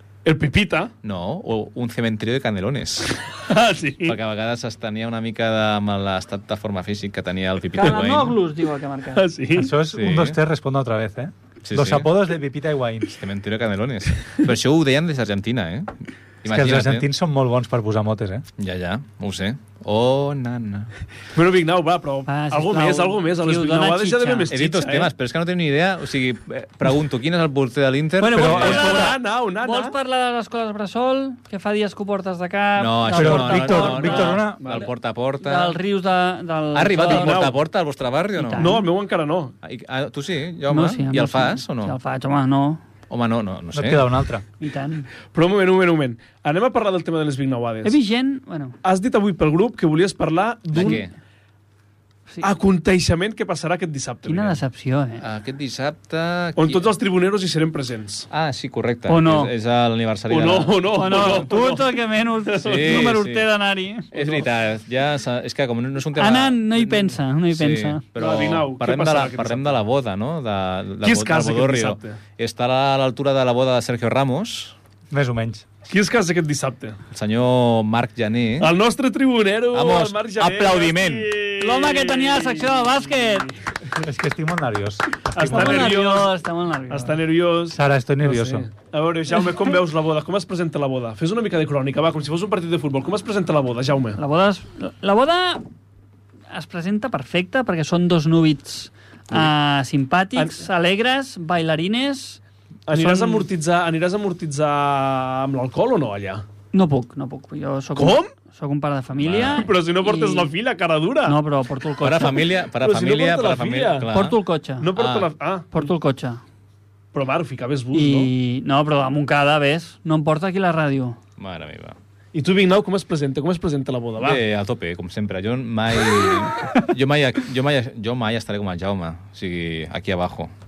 El Pipita. No, o un cementerio de canelones. Ah, sí. perquè a vegades es tenia una mica de amb l'estat de forma físic que tenia el Pipita Higuaín. Calanoglus, diu el que ha marcat. Ah, sí. Això és Sí. un, dos, tres, respondo otra vez, eh? Sí, Los sí. apodos de Pipita y Wine. Cementerio de canelones. Però això ho deien des d'Argentina, eh? És que els argentins són molt bons per posar motes, eh? Ja, ja, ho sé. Oh, nana. Però Vignau, va, però... Va, Ah, sisplau. algo més, algo més. A les Tio, Big dona Nauades ja xitxa. devem més He dit dos xitxa, temes, eh? però és que no tinc ni idea. O sigui, eh, pregunto, quin és el porter de l'Inter? Bueno, Ah, però... vols parlar- Onana, Onana. Vols parlar de les escoles Bressol? Que fa dies que ho portes de cap? No, del això Però, no, no, Víctor, no, no, Víctor, no. una- Del porta a porta... Del rius de... Del... Ha arribat el Vignau. porta a porta al vostre barri o I no? tant. No, el meu encara no. Ah, i- ah, tu sí, jo, home. sí, a I mi el sí. fas o no? Sí, el faig, home, no. Oh, Home, no, no, no No sé. et queda un altre. I tant. Però un moment, un moment, un moment. Anem a parlar del tema de les He Vignauades. vist gent... Bueno, Has dit avui pel grup que volies parlar De d'un què? sí. Ah, aconteixement que passarà aquest dissabte. Quina Miguel, decepció, eh? Aquest dissabte... on tots els tribuneros hi serem presents. Ah, sí, correcte. O no. És, és l'aniversari O no, de... o no, Oh, o no, no. tu ets el que menys Sí, número sí. té d'anar-hi. És veritat, ja... s'ha- És que com no, no és un tema... Anna no hi pensa, no hi pensa. Sí, però Va, Dinau, què parlem, de passarà la, aquest parlem dissabte? de la boda, no? De, de Qui es casa aquest Bodorrio. dissabte? Està a l'altura de la boda de Sergio Ramos, Més o menys. Qui es casa aquest dissabte? el senyor Marc Jané. El nostre tribunero, Vamos, el Marc Jané. aplaudiment. L'home que tenia la secció de bàsquet. És que estic molt nerviós. Estic Està Està molt nerviós. nerviós, està molt nerviós. Està nerviós. Sara, estoy nervioso. No sé. A veure, Jaume, com veus la boda? Com es presenta la boda? Fes una mica de crònica, va, com si fos un partit de futbol. Com es presenta la boda, Jaume? La boda, es, la boda es presenta perfecta perquè són dos núvits uh, simpàtics, alegres, bailarines... Aniràs a Són- amortitzar, aniràs a amortitzar amb l'alcohol o no, allà? No puc, no puc. Jo soc Com? Ah, Un, soc un pare de família... Però si no portes la filla, cara dura. No, però porto el Per a cotxe. família, per a Però si no família, porta per la a família, filla. clar. Porto el cotxe. No porto Ah. la... Ah, Porto el cotxe. però, Marc, ficaves bus, I... I... No, però a Montcada, ves, no em porta aquí la ràdio. Mare meva. no? I tu, Vignau, com es presenta? Com es presenta la boda? Va. Bé, a tope, com sempre. Jo mai... jo, mai jo, mai, jo mai estaré com el Jaume. O sigui, aquí abajo.